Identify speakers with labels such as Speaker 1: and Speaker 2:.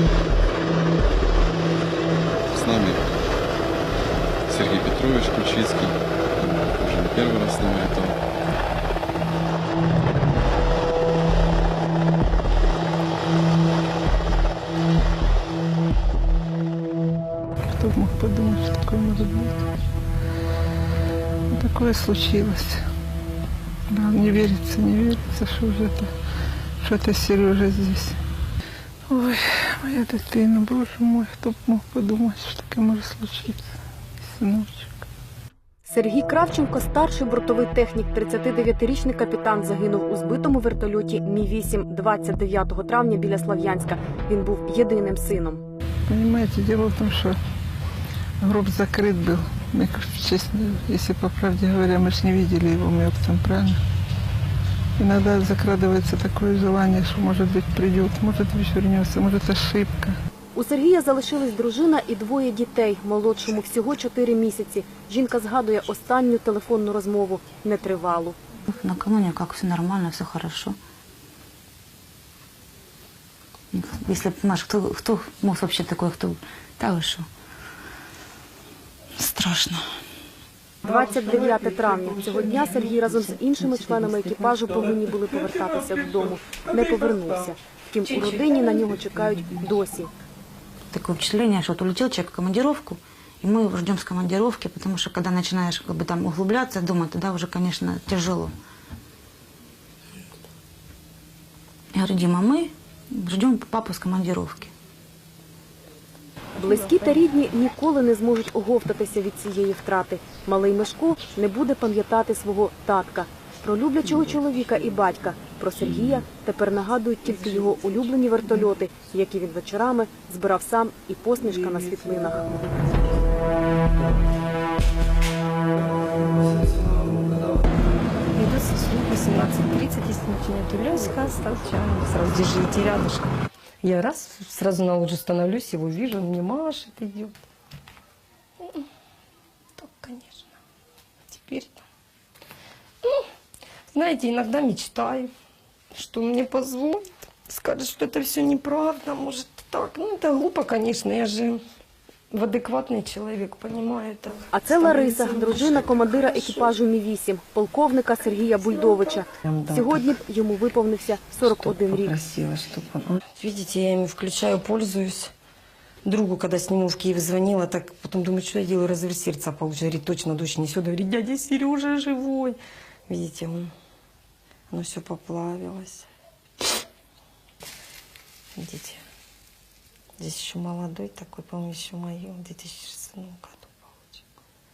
Speaker 1: С нами Сергей Петрович Ключицкий. Уже не первый раз с нами летал.
Speaker 2: Кто мог подумать, что такое может быть? Такое случилось. Да, не верится, не верится, що вже это, що это Сережа здесь. Ой, моя дитина, боже мой, хто б мог подумати, що таке може случитися. Синочок.
Speaker 3: Сергій Кравченко, старший бортовий технік, 39-річний капітан, загинув у збитому вертольоті Мі-8 29 травня біля Слав'янська. Він був єдиним сином.
Speaker 2: Понимаете, дело в том, что Гроб закрыт был. Мы, честно, если по правде говоря, мы ж не видели его мертвым, правильно? Иногда закрадывается такое желание, что, может быть, придет, может, вернется, может, ошибка.
Speaker 3: У Сергія залишилась дружина і двоє дітей. Молодшому всього чотири місяці. Жінка згадує останню телефонну розмову нетривалу.
Speaker 4: Накануні як все нормально, все добре. Якщо б наш хто хто мог взагалі такий, хто та ви що? страшно.
Speaker 3: 29 травня цього дня Сергій разом з іншими членами екіпажу повинні були повертатися додому. Не повернувся. Втім, у родині на нього чекають досі.
Speaker 4: Таке впечатлення, що от улетів чоловік в командировку, і ми ждемо з командировки, тому що коли починаєш как там углублятися думати, тоді вже, звісно, тяжело. Я говорю, Дима, ми ждемо папу з командировки.
Speaker 3: Близькі та рідні ніколи не зможуть оговтатися від цієї втрати. Малий Мешко не буде пам'ятати свого татка. Про люблячого чоловіка і батька. Про Сергія тепер нагадують тільки його улюблені вертольоти, які він вечорами збирав сам і посмішка на світлинах.
Speaker 5: Иду слуг 18.30, если Лёська, стал чайник, сразу держите рядышком. Я раз, сразу на лоджию становлюсь, его вижу, он мне машет, идет. Так, конечно. Теперь, ну, знаете, иногда мечтаю, что мне позвонит, скажет, что это все неправда, может так. Ну, это глупо, конечно, я же в адекватний чоловік, розумієте?
Speaker 3: А це Лариса, дружина командира екіпажу Мі 8 полковника Сергія Бульдовича. Сьогодні б йому виповнився 41 рік.
Speaker 5: Видите, я їм включаю, пользуюсь. Другу, когда с нему в Киев звонила, так потом думаю, что я делаю, разрыв сердца получил. Говорит, точно дочь несет. Говорит, дядя Сережа живой. Видите, он, оно все поплавилось. Видите. Здесь еще молодой такой, помню, еще моем, в 2007 году.